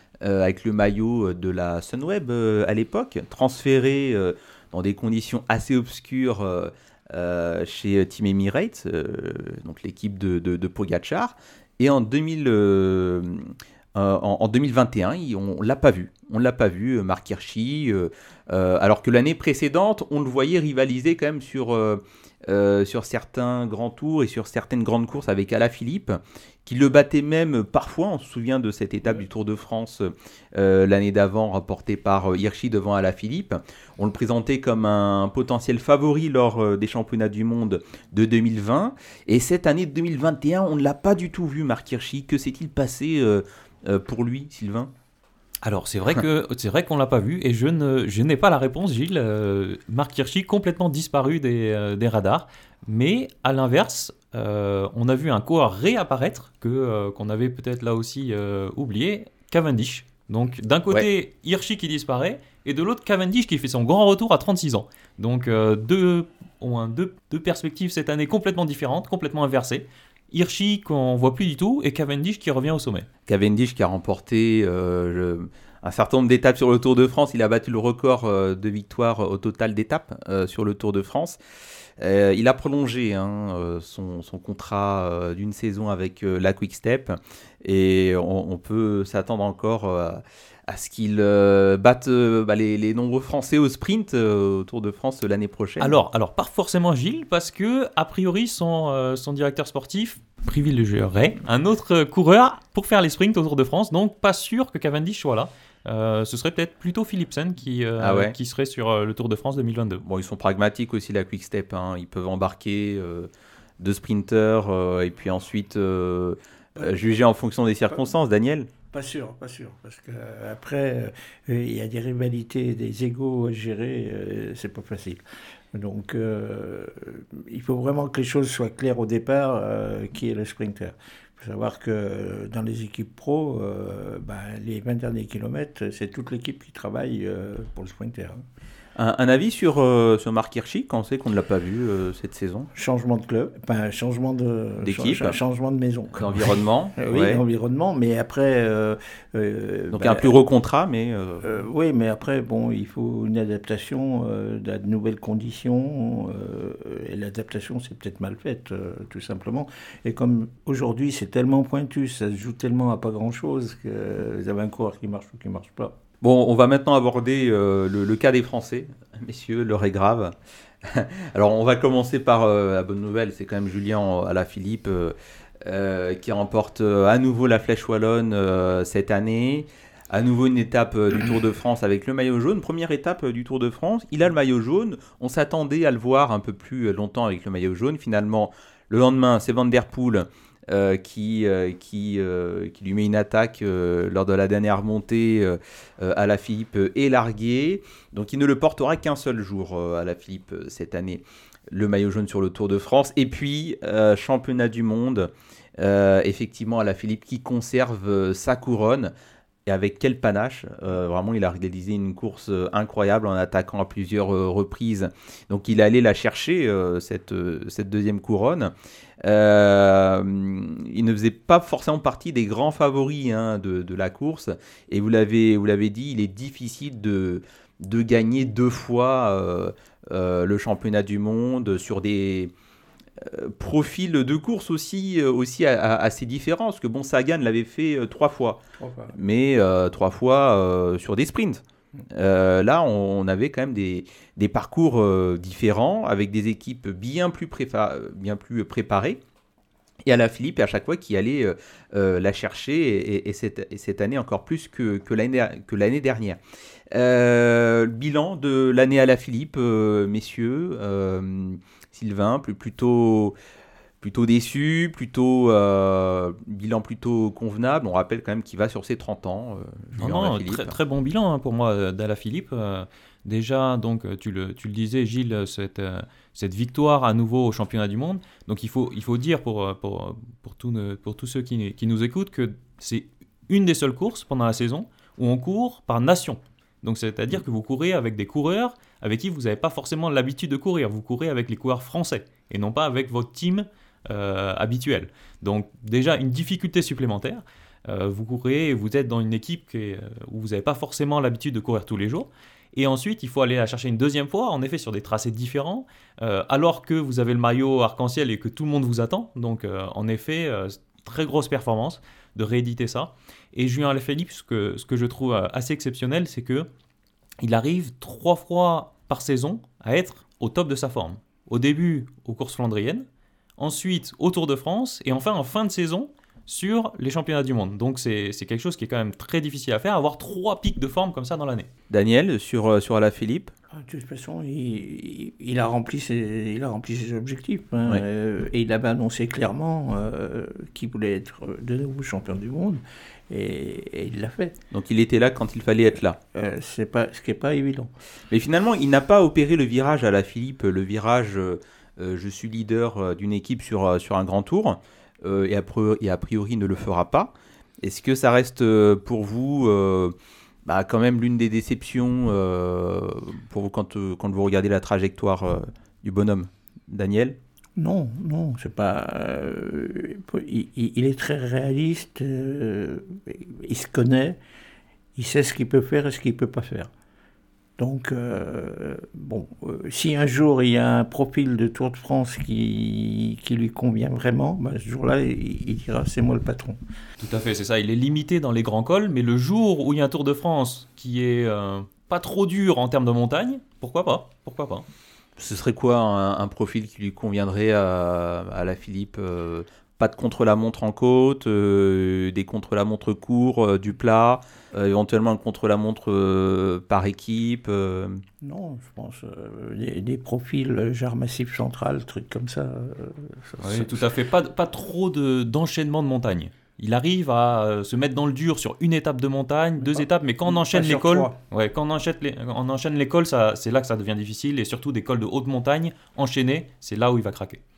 avec le maillot de la Sunweb à l'époque, transféré dans des conditions assez obscures chez Team Emirates, donc l'équipe de, de, de Pogachar. Et en, 2000, euh, en, en 2021, il- on l'a pas vu. On l'a pas vu, euh, Marc Hirschi. euh, alors que l'année précédente, on le voyait rivaliser quand même sur, sur certains grands tours et sur certaines grandes courses avec Alaphilippe, qui le battait même parfois. On se souvient de cette étape du Tour de France l'année d'avant, remportée par Hirschi devant Alaphilippe. On le présentait comme un potentiel favori lors des championnats du monde de 2020. Et cette année 2021, on ne l'a pas du tout vu, Marc Hirschi. Que s'est-il passé pour lui, Sylvain Alors c'est vrai que c'est vrai qu'on l'a pas vu et je ne je n'ai pas la réponse Gilles. Euh, Marc Hirschi complètement disparu des, euh, des radars, mais à l'inverse, euh, on a vu un coureur réapparaître que euh, qu'on avait peut-être là aussi euh, oublié, Cavendish. Donc d'un côté Hirschi qui disparaît et de l'autre Cavendish qui fait son grand retour à 36 ans. Donc euh, deux au moins deux, deux perspectives cette année complètement différentes, complètement inversées. Hirschi qu'on voit plus du tout et Cavendish qui revient au sommet. Cavendish qui a remporté euh, un certain nombre d'étapes sur le Tour de France. Il a battu le record euh, de victoires au total d'étapes euh, sur le Tour de France. Euh, il a prolongé hein, euh, son, contrat euh, d'une saison avec euh, la Quick Step et on, on peut s'attendre encore euh, à ce qu'il euh, batte euh, bah, les, les nombreux Français au sprint euh, au Tour de France l'année prochaine. Alors, alors pas forcément Gilles, parce que a priori son, euh, son directeur sportif privilégierait un autre coureur pour faire les sprints au Tour de France, donc pas sûr que Cavendish soit là. Euh, ce serait peut-être plutôt Philipsen qui, euh, Ah ouais qui serait sur euh, le Tour de France 2022. Bon, ils sont pragmatiques aussi, la Quick Step. hein. Ils peuvent embarquer euh, deux sprinters euh, et puis ensuite euh, euh, juger en fonction des circonstances. Daniel? Pas sûr, pas sûr, parce que euh, après euh, il y a des rivalités, des égaux à gérer, euh, c'est pas facile. Donc il faut vraiment que les choses soient claires au départ, qui est le sprinter. Il faut savoir que dans les équipes pro, ben, les 20 derniers kilomètres, c'est toute l'équipe qui travaille pour le sprinter. hein. Un, un avis sur, euh, sur Marc Hirschi quand on sait qu'on ne l'a pas vu euh, cette saison? Changement de club, enfin changement de D'équipe. cha- changement de maison. L'environnement oui, ouais. l'environnement, mais après. euh, euh, Donc ben, un plus gros contrat, mais oui, mais après, bon, il faut une adaptation à de nouvelles conditions. et l'adaptation, c'est peut-être mal faite, tout simplement. Et comme aujourd'hui, c'est tellement pointu, ça se joue tellement à pas grand-chose que vous avez un coureur qui marche ou qui marche pas. Bon, on va maintenant aborder euh, le, cas des Français. Messieurs, l'heure est grave. Alors, on va commencer par euh, la bonne nouvelle. C'est quand même Julien Alaphilippe euh, euh, qui remporte à nouveau la Flèche Wallonne cette année. À nouveau une étape du Tour de France avec le maillot jaune. Première étape du Tour de France. Il a le maillot jaune. On s'attendait à le voir un peu plus longtemps avec le maillot jaune. Finalement, le lendemain, c'est Van Der Poel euh, qui, euh, euh, qui lui met une attaque lors de la dernière montée à la Philippe est largué. Donc il ne le portera qu'un seul jour à la Philippe cette année. Le maillot jaune sur le Tour de France. Et puis, championnat du monde, effectivement, à la Philippe qui conserve sa couronne. Et avec quel panache Vraiment, il a réalisé une course incroyable en attaquant à plusieurs reprises. Donc il allé la chercher, cette, cette deuxième couronne. Il ne faisait pas forcément partie des grands favoris hein, de, de la course. Et vous l'avez, vous l'avez dit, il est difficile de, de gagner deux fois euh, euh, le championnat du monde sur des euh, profils de course aussi, aussi assez différents. Parce que bon, Sagan l'avait fait trois fois, mais trois fois sur des sprints. Euh, là, on, avait quand même des, des parcours euh, différents avec des équipes bien plus, bien plus préparées. Et à la Philippe, à chaque fois, qui allait euh, euh, la chercher, et, et- et cette, et cette année encore plus que, que l'année dernière. Euh, bilan de l'année à la Philippe, euh, messieurs, Sylvain, plus, plutôt, plutôt déçu, plutôt euh, bilan plutôt convenable. On rappelle quand même qu'il va sur ses 30 ans. euh, Non, non, très, très bon bilan hein, pour moi d'Ala Philippe. Euh, déjà, donc, euh, tu le, disais, Gilles, cette, euh, cette victoire à nouveau au championnat du monde. Donc, il faut, dire pour, euh, tous ceux qui, nous écoutent que c'est une des seules courses pendant la saison où on court par nation. Donc, c'est-à-dire que vous courez avec des coureurs avec qui vous n'avez pas forcément l'habitude de courir. Vous courez avec les coureurs français et non pas avec votre team euh, habituel. Donc, déjà, une difficulté supplémentaire. Euh, vous courez, vous êtes dans une équipe euh, où vous n'avez pas forcément l'habitude de courir tous les jours. Et ensuite, il faut aller la chercher une deuxième fois, en effet, sur des tracés différents, euh, alors que vous avez le maillot arc-en-ciel et que tout le monde vous attend. Donc, euh, en effet, euh, très grosse performance de rééditer ça. Et Julien Alaphilippe, ce que, ce que je trouve assez exceptionnel, c'est que il arrive trois fois par saison à être au top de sa forme. Au début, aux courses flandriennes, ensuite au Tour de France, et enfin en fin de saison sur les championnats du monde. Donc c'est c'est quelque chose qui est quand même très difficile à faire, avoir trois pics de forme comme ça dans l'année. Daniel, sur, euh, sur Alaphilippe? Ah, De toute façon, il, il- a rempli ses, il a rempli ses objectifs. hein. Euh, et il avait annoncé clairement euh, qu'il voulait être de nouveau champion du monde. Et, et il l'a fait. Donc il était là quand il fallait être là. Euh, c'est pas, ce qui n'est pas évident. Mais finalement, il n'a pas opéré le virage à la Philippe, le virage euh, je suis leader d'une équipe sur, sur un grand tour, euh, et, a priori, a priori ne le fera pas. Est-ce que ça reste euh, pour vous euh, bah, quand même l'une des déceptions euh, pour vous quand, euh, quand vous regardez la trajectoire euh, du bonhomme Daniel? Non, non, c'est pas. euh, il, est très réaliste. euh, il se connaît. Il sait ce qu'il peut faire et ce qu'il peut pas faire. Donc, euh, bon, euh, si un jour il y a un profil de Tour de France qui, qui lui convient vraiment, ben, ce jour-là, il, il dira c'est moi le patron. Tout à fait, c'est ça. Il est limité dans les grands cols, mais le jour où il y a un Tour de France qui est euh, pas trop dur en termes de montagne, pourquoi pas? Pourquoi pas? Ce serait quoi un, un profil qui lui conviendrait à, à la Philippe euh, Pas de contre-la-montre en côte, euh, des contre-la-montre courts, euh, du plat, euh, éventuellement un contre-la-montre euh, par équipe. euh. Non, je pense euh, des, des profils genre massif central, trucs comme ça. euh, ça- Oui, tout à fait. Pas, pas trop de- d'enchaînement de, montagne. Il arrive à se mettre dans le dur sur une étape de montagne, deux Pas- étapes, mais quand on enchaîne sur les cols, trois. ouais, quand on enchaîne les, on enchaîne les cols, ça, c'est là que ça devient difficile, et surtout des cols de haute montagne enchaînés, c'est là où il va craquer.